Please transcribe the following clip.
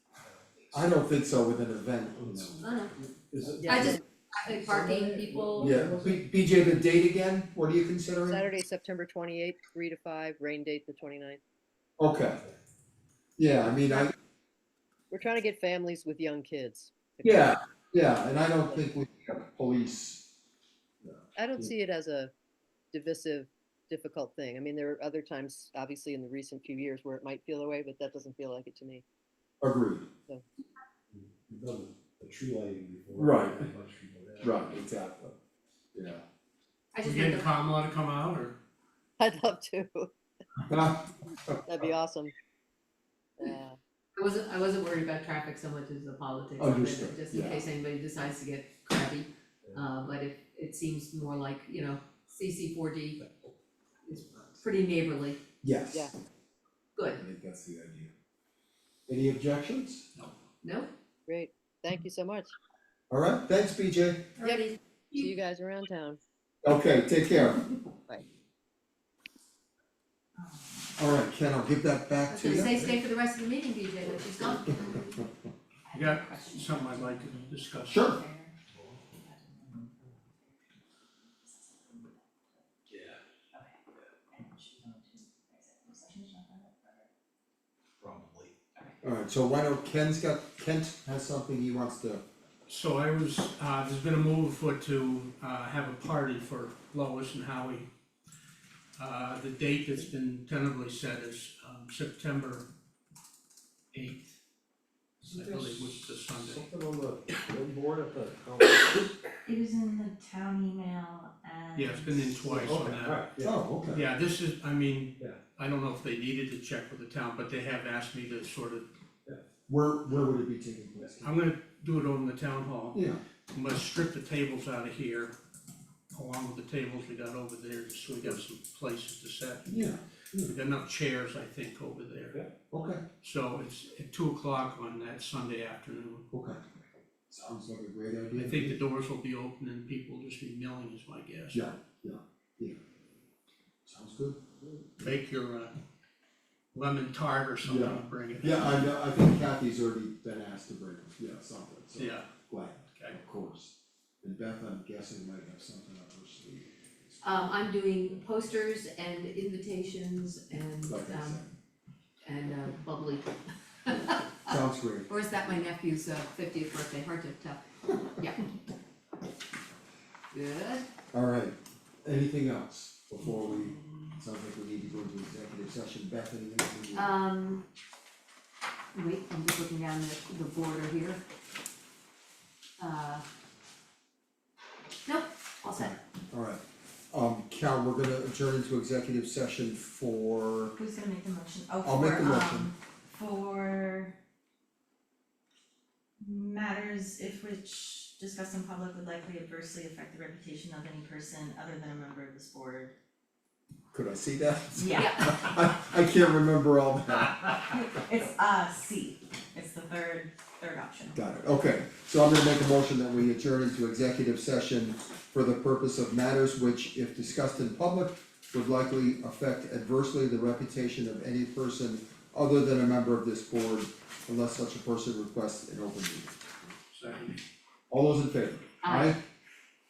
I don't think so with an event. I don't know, Is it? I just, I think parking, people, Yeah, B- BJ, the date again, what are you considering? Saturday, September twenty-eighth, three to five, rain date the 29th. Okay. Yeah, I mean, I, We're trying to get families with young kids. to come. yeah, yeah, and I don't think we have police. I don't see it as a divisive, difficult thing. I mean, there are other times, obviously, in the recent few years where it might feel that way, but that doesn't feel like it to me. Agreed. We've done the tree lighting before. Right. a bunch of people there. Right, exactly. Yeah. I You just think get the Kamala to come out or? I'd love to. Huh? That'd be awesome. Uh, Yeah. I wasn't, I wasn't worried about traffic so much as the politics of Understood, it, just in yeah. case anybody decides to get crabby. Uh, but if, it seems more like, you know, CC four D is pretty neighborly, Yes. Yeah. good, I think that's the idea. Any objections? no? Great. Thank you so much. All right, thanks, BJ. Alrighty. See you guys around town. Okay, take care. Bye. All right, Ken, I'll give that I back was to you. gonna say, stay for the rest of the meeting, BJ, but she's gone. You got something I'd like to discuss. Sure. Probably. All right, so why don't, Ken's got, Kent has something he wants to, So I was, uh, there's been a move for to, uh, have a party for Lois and Howie. Uh, the date that's been tentatively set is, um, September eighth. I believe which is a Sunday. Something on the one board at the conference. It was in the town email and. Yeah, it's been in twice on Okay, that. alright, yeah. oh, okay. Yeah, this is, I mean, Yeah. I don't know if they needed to check with the town, but they have asked me to sort of, Where, where would it be taking place? Ken? I'm gonna do it over in the town hall. Yeah, I'm gonna strip the tables out of here, along with the tables we got over there, just so we got some places to set. yeah, We got enough chairs, I think, over there. okay, So it's at two o'clock on that Sunday afternoon. okay. Sounds like a great I idea. think the doors will be open and people will just be milling is my guess. Yeah, yeah, yeah. Sounds good. Bake your uh, lemon tart or something, Yeah. and bring it. Yeah, I know, I think Kathy's already been asked to bring, yeah, something, so. Yeah, Glad, okay. of course. And Beth, I'm guessing might have something up her sleeve. Um, I'm doing posters and invitations and, Like I um, said, and uh, bubbly. uh, sounds great. Or is that my nephew's uh, fiftieth birthday, hard to tell, yeah. Good, All right, anything else before we, sounds like we need to go into executive session, Bethany, anything you? um. Wait, I'm just looking down the, the border here. Uh. Nope, all set, All right, um, Cal, we're gonna adjourn into executive session for, Who's gonna make the motion? Oh, I'll make for, the motion. um, for matters if which discussed in public would likely adversely affect the reputation of any person other than a member of this board. could I see that? Yeah, I, I can't remember all that, it's uh C, it's the third, third option. got it, okay. So I'm gonna make a motion that we adjourn into executive session for the purpose of matters which, if discussed in public, would likely affect adversely the reputation of any person other than a member of this board unless such a person requests an open meeting. Second. All those in favor? Aye.